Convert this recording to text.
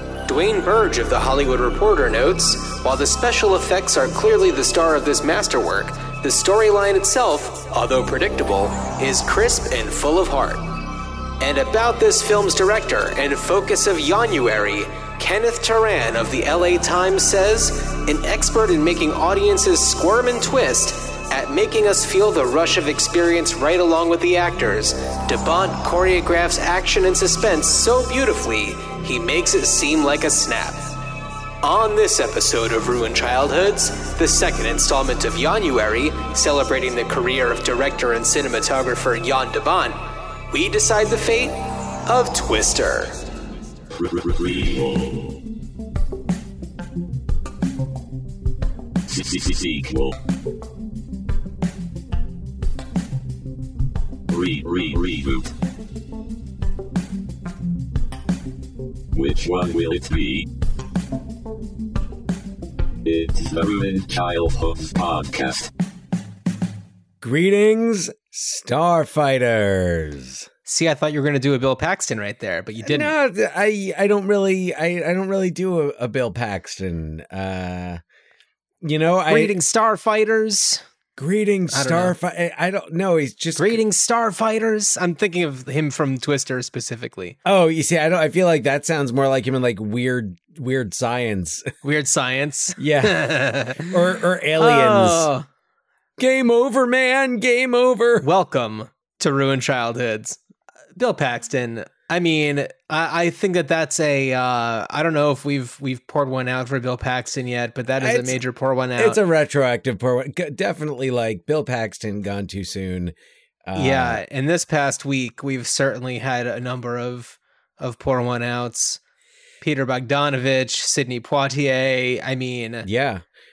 Dwayne Burge of The Hollywood Reporter notes, while the special effects are clearly the star of this masterwork, the storyline itself, although predictable, is crisp and full of heart. And about this film's director and focus of January, Kenneth Turan of the LA Times says, an expert in making audiences squirm and twist, at making us feel the rush of experience right along with the actors. De Bont choreographs action and suspense so beautifully, he makes it seem like a snap. On this episode of Ruined Childhoods, the second installment of January, celebrating the career of director and cinematographer Jan de Bont, we decide the fate of Twister. Sequel. Re re reboot. Which one will it be? It's the Ruined Childhoods podcast. Greetings, Starfighters. See, I thought you were going to do a Bill Paxton right there, but you didn't. No, I I don't really I, I don't really do a, a Bill Paxton. Uh, you know, I Starfighters. greetings I don't know. Starfighter. I, don't know. He's just Greetings, Starfighters. I'm thinking of him from Twister specifically. Oh, you see, I don't. I feel like that sounds more like him in like weird weird science. Weird science. yeah, or or aliens. Oh, Game over, man. Game over. welcome to ruin Childhoods. Bill Paxton. I mean, I, I think that that's a. Uh, I don't know if we've we've poured one out for Bill Paxton yet, but that is It's- a major pour one out. It's a retroactive pour. one. Definitely like Bill Paxton gone too soon. Uh, yeah, and this past week we've certainly had a number of of pour one outs. Peter Bogdanovich, Sidney Poitier. I mean, yeah.